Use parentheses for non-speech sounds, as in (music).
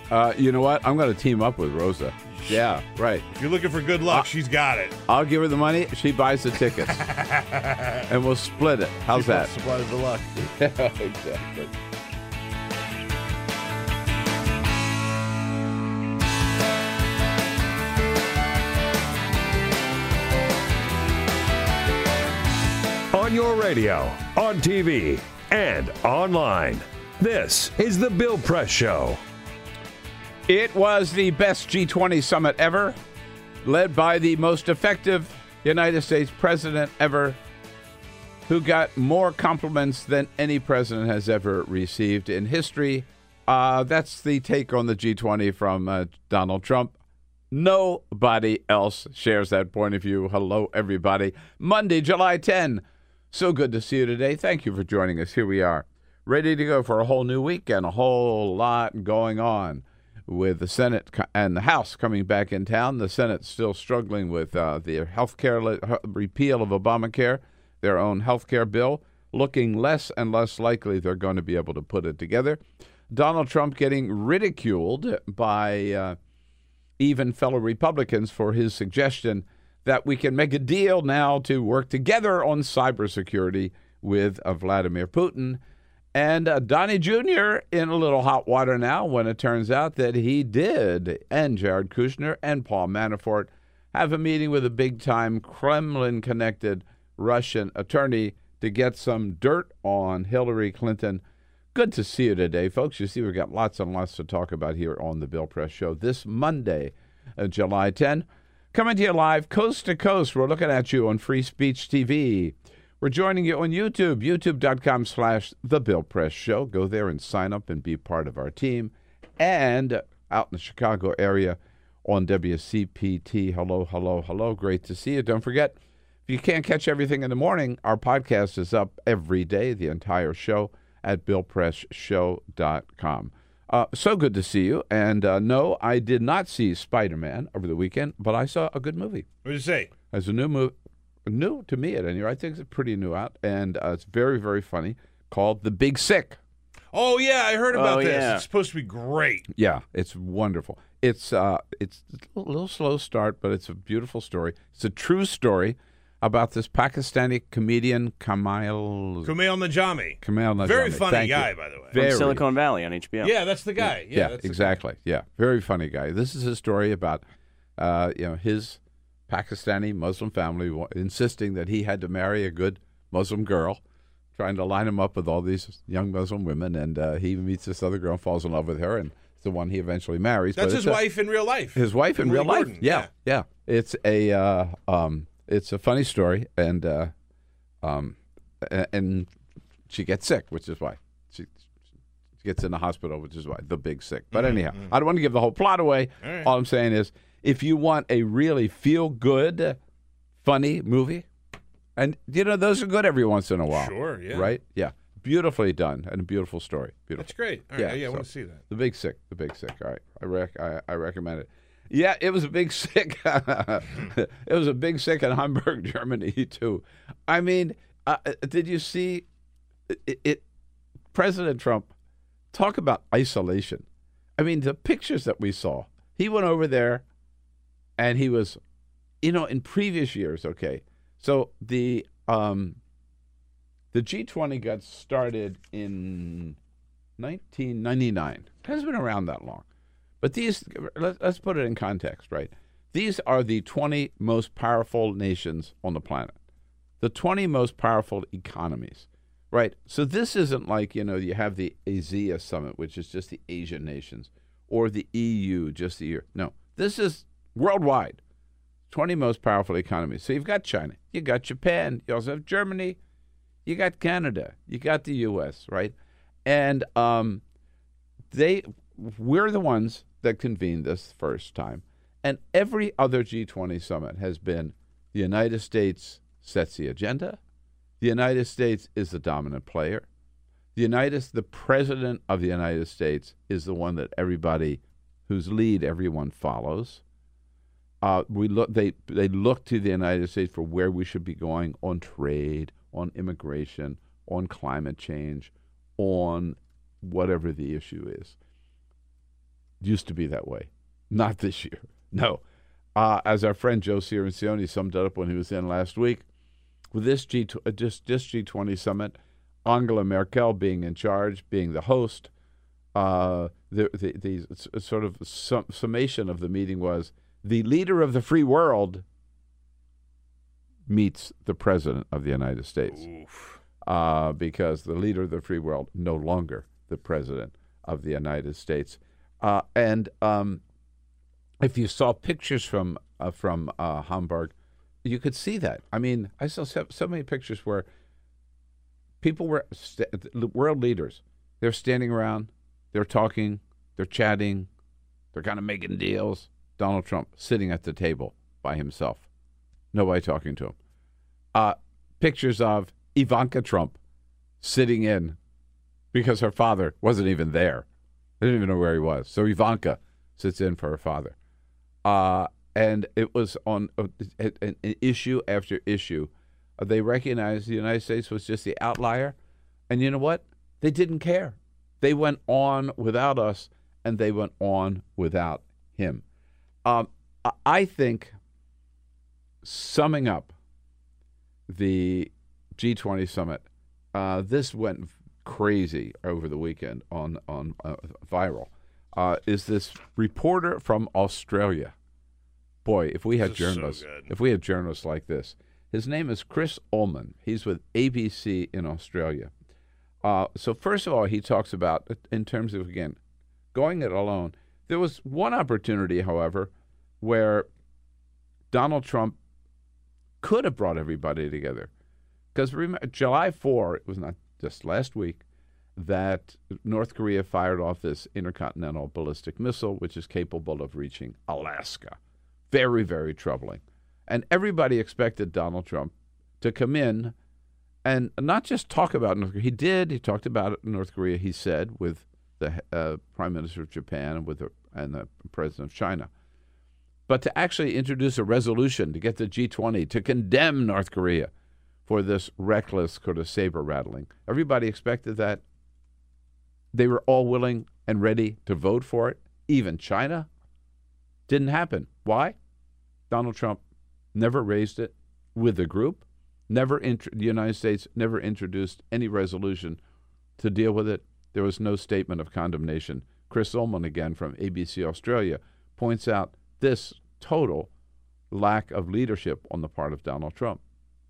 Uh, you know what? I'm going to team up with Rosa. (laughs) Yeah, right. If you're looking for good luck, she's got it. I'll give her the money. She buys the tickets, (laughs) and we'll split it. How's that? Supplies the luck. (laughs) exactly. On your radio, on TV, and online. This is The Bill Press Show. It was the best G20 summit ever, led by the most effective United States president ever, who got more compliments than any president has ever received in history. Uh, that's the take on the G20 from uh, Donald Trump. Nobody else shares that point of view. Hello, everybody. Monday, July 10. So good to see you today. Thank you for joining us. Here we are, ready to go for a whole new week and a whole lot going on with the Senate and the House coming back in town. The Senate still struggling with uh, the health care le- repeal of Obamacare, their own health care bill, looking less and less likely they're going to be able to put it together. Donald Trump getting ridiculed by uh, even fellow Republicans for his suggestion that we can make a deal now to work together on cybersecurity with uh, Vladimir Putin. And uh, Donnie Jr. in a little hot water now when it turns out that he did, and Jared Kushner and Paul Manafort have a meeting with a big time Kremlin connected Russian attorney to get some dirt on Hillary Clinton. Good to see you today, folks. You see, we've got lots and lots to talk about here on the Bill Press Show this Monday, uh, July 10. Coming to you live coast to coast. We're looking at you on Free Speech TV. We're joining you on YouTube, youtube.com slash The Bill Press Show. Go there and sign up and be part of our team. And out in the Chicago area on WCPT. Hello, hello, hello. Great to see you. Don't forget, if you can't catch everything in the morning, our podcast is up every day, the entire show at BillPressShow.com. Uh, so good to see you. And uh, no, I did not see Spider Man over the weekend, but I saw a good movie. What did you say? It's a new movie, new to me at any rate. I think it's a pretty new out, and uh, it's very, very funny. Called The Big Sick. Oh yeah, I heard about Oh, this. yeah. It's supposed to be great. Yeah, it's wonderful. It's uh, it's a little slow start, but it's a beautiful story. It's a true story about this Pakistani comedian Kamal Kamal Najami. Kamal Najami. Very funny Thank you. guy, by the way. Very, From Silicon Valley on HBO. Yeah, that's the guy. Yeah, yeah, that's the guy. exactly. Yeah, very funny guy. This is a story about, uh, you know, his Pakistani Muslim family insisting that he had to marry a good Muslim girl, trying to line him up with all these young Muslim women, and uh, he meets this other girl, and falls in love with her, and it's the one he eventually marries. That's But his it's a- wife in real life. his wife in Emily real life. Gordon, Yeah, yeah. It's a uh, um, it's a funny story, and uh, um, and she gets sick, which is why she, she gets in the hospital, which is why the big sick. But anyhow, I don't want to give the whole plot away. Mm-hmm, All right. All I'm saying is, if you want a really feel good, funny movie, and you know those are good every once in a while. Sure, yeah. Right? Yeah. Beautifully done and a beautiful story. Beautiful. That's great. All right, Yeah, yeah, I so- want to see that. The Big Sick. The Big Sick. All right. I rec- I, I recommend it. Yeah, it was a big sick. (laughs) it was a big sick in Hamburg, (laughs) Germany too. I mean, uh, did you see it, it? President Trump talk about isolation. I mean, the pictures that we saw. He went over there, and he was, you know, in previous years. Okay, so the um, the G20 got started in 1999. It hasn't been around that long. But these, let, let's put it in context, right? These are the 20 most powerful nations on the planet, the 20 most powerful economies, right? So this isn't like, you know, you have the ASEAN summit, which is just the Asian nations, or the EU, just the EU. No, this is worldwide, 20 most powerful economies. So you've got China, you got Japan, you also have Germany, you got Canada, you got the U.S., right? And um, they, we're the ones that convened this first time, and every other G20 summit has been the United States sets the agenda, the United States is the dominant player, the United, the president of the United States is the one that everybody, whose lead everyone follows, Uh, we look. They they look to the United States for where we should be going on trade, on immigration, on climate change, on whatever the issue is. Used to be that way, not this year. No, uh, as our friend Joe Cirincione summed it up when he was in last week, with this G uh, this, this G20 summit, Angela Merkel being in charge, being the host, uh, the, the the sort of sum, summation of the meeting was the leader of the free world meets the president of the United States. Uh, because the leader of the free world no longer the president of the United States. Uh, and um, if you saw pictures from uh, from uh, Hamburg, you could see that. I mean, I saw so, so many pictures where people were st- world leaders. They're standing around, they're talking, they're chatting, they're kind of making deals. Donald Trump sitting at the table by himself, nobody talking to him. Uh, pictures of Ivanka Trump sitting in because her father wasn't even there. They didn't even know where he was. So Ivanka sits in for her father. Uh, and it was on uh, an, issue after issue. Uh, they recognized the United States was just the outlier. And you know what? They didn't care. They went on without us, and they went on without him. Um, I think, summing up the G20 summit, uh, this went crazy over the weekend on on uh, viral. Uh, is this reporter from Australia? Boy, if we had is so journalists, if we had journalists like this, his name is Chris Uhlmann. He's with ABC in Australia. Uh, so first of all, he talks about in terms of again going it alone. There was one opportunity, however, where Donald Trump could have brought everybody together. Because remember, July 4, it was not just last week, that North Korea fired off this intercontinental ballistic missile, which is capable of reaching Alaska. Very, very troubling. And everybody expected Donald Trump to come in and not just talk about North Korea. He did. He talked about North Korea, he said, with the uh, Prime Minister of Japan and with the, and the President of China but to actually introduce a resolution to get the G20 to condemn North Korea for this reckless sort of saber rattling. Everybody expected that. They were all willing and ready to vote for it. Even China. Didn't happen. Why? Donald Trump never raised it with the group. Never int- the United States never introduced any resolution to deal with it. There was no statement of condemnation. Chris Uhlmann, again from ABC Australia, points out this total lack of leadership on the part of Donald Trump.